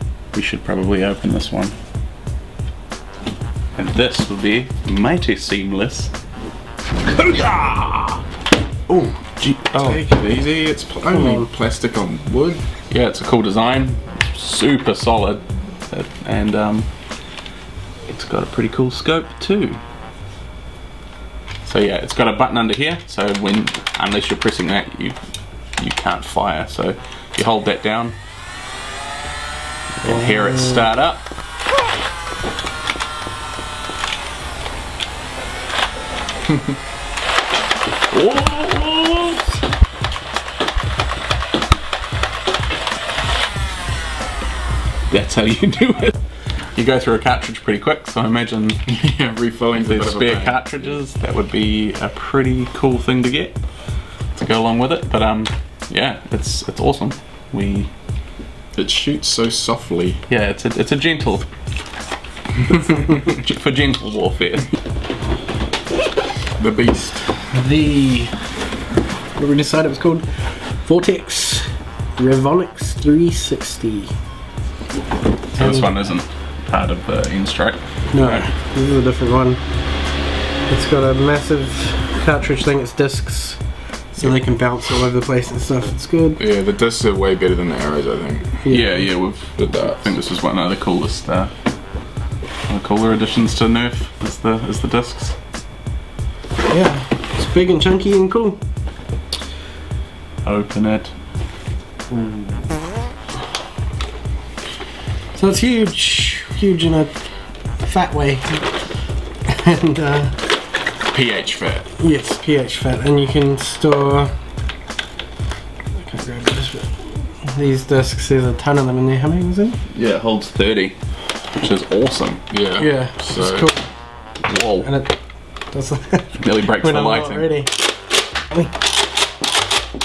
We should probably open this one. And this will be mighty seamless. oh, gee, Oh. take it easy. It's pl- only plastic on wood. Yeah, it's a cool design. Super solid. And um, it's got a pretty cool scope too. So yeah, it's got a button under here. So when, unless you're pressing that, you you can't fire. So you hold that down. and hear it start up. That's how you do it. You go through a cartridge pretty quick, so I imagine yeah, refilling the spare cartridges, that would be a pretty cool thing to get to go along with it. But um, yeah, it's it's awesome. We It shoots so softly. yeah, it's a it's a gentle for gentle warfare. The beast. the what did we decide it was called? Vortex Revonix 360. So this one isn't part of the N-Strike. No, this is a different one. It's got a massive cartridge thing. It's discs, so they can bounce all over the place and stuff. It's good. Yeah, the discs are way better than the arrows, I think. Yeah, yeah, we've. The I think this is one of the coolest, uh, the cooler additions to Nerf is the is the discs. Yeah, it's big and chunky and cool. Open it. So it's huge, huge in a fat way. and uh, pH fat. Yes, pH fat, and you can store. I can't grab this, but these discs. There's a ton of them in there. How many is it? Yeah, it holds 30, which is awesome. Yeah. Yeah, So it's cool, Whoa, and it does. nearly breaks when the I'm not lighting. ready.